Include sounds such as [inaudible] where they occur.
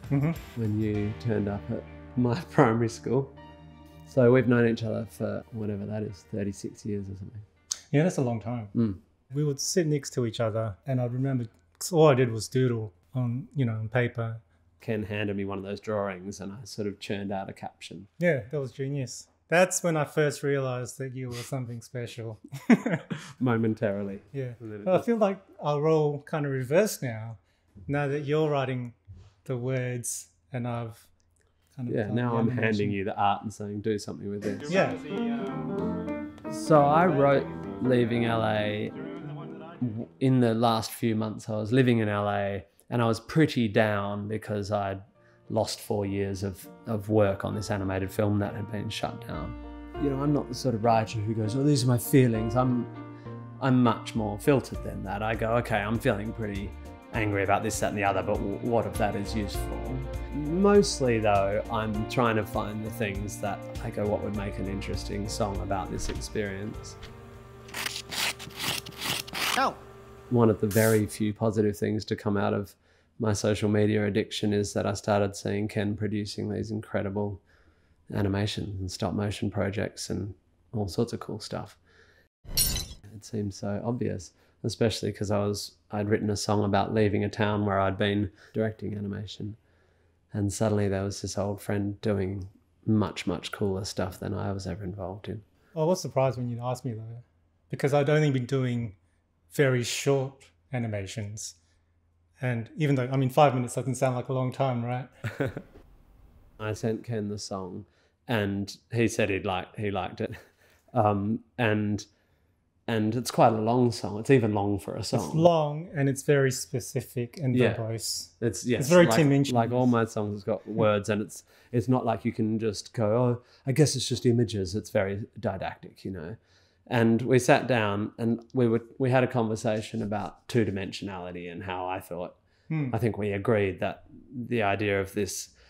Mhm. when you turned up at my [laughs] primary school. So we've known each other for whatever that is, 36 years or something. Yeah, that's a long time. Mm. We would sit next to each other, and I remember all I did was doodle on, you know, on paper. Ken handed me one of those drawings and I sort of churned out a caption. Yeah, that was genius. That's when I first realized that you were something special. [laughs] momentarily. yeah. And then it Well, I feel like our role kind of reversed now. Now that you're writing the words and I've kind of Yeah, now I'm animation. handing you the art and saying, do something with this. Yeah. So I wrote Leaving LA in the last few months. I was living in LA and I was pretty down because I'd lost four years of, of work on this animated film that had been shut down. You know, I'm not the sort of writer who goes, oh, these are my feelings. I'm, I'm much more filtered than that. I go, okay, I'm feeling pretty angry about this, that, and the other, but w- what if that is useful? Mostly, though, I'm trying to find the things that I go, what would make an interesting song about this experience? No. One of the very few positive things to come out of my social media addiction is that I started seeing Ken producing these incredible animations and stop motion projects and all sorts of cool stuff. It seemed so obvious, especially because I was I'd written a song about leaving a town where I'd been directing animation, and suddenly there was this old friend doing much much cooler stuff than I was ever involved in. I was surprised when you'd asked me though, because I'd only been doing very short animations. And even though, I mean, five minutes doesn't sound like a long time, right? [laughs] I sent Ken the song, and he said he'd like he liked it, [laughs] um, and and it's quite a long song. It's even long for a song. It's long and it's very specific and Yeah. verbose. It's yes, very like, Tim Minchin. Like all my songs, it's got words, and it's it's not like you can just go. Oh, I guess it's just images. It's very didactic, you know. And we sat down and we were we had a conversation about two dimensionality and how I thought. Hmm. I think we agreed that the idea of this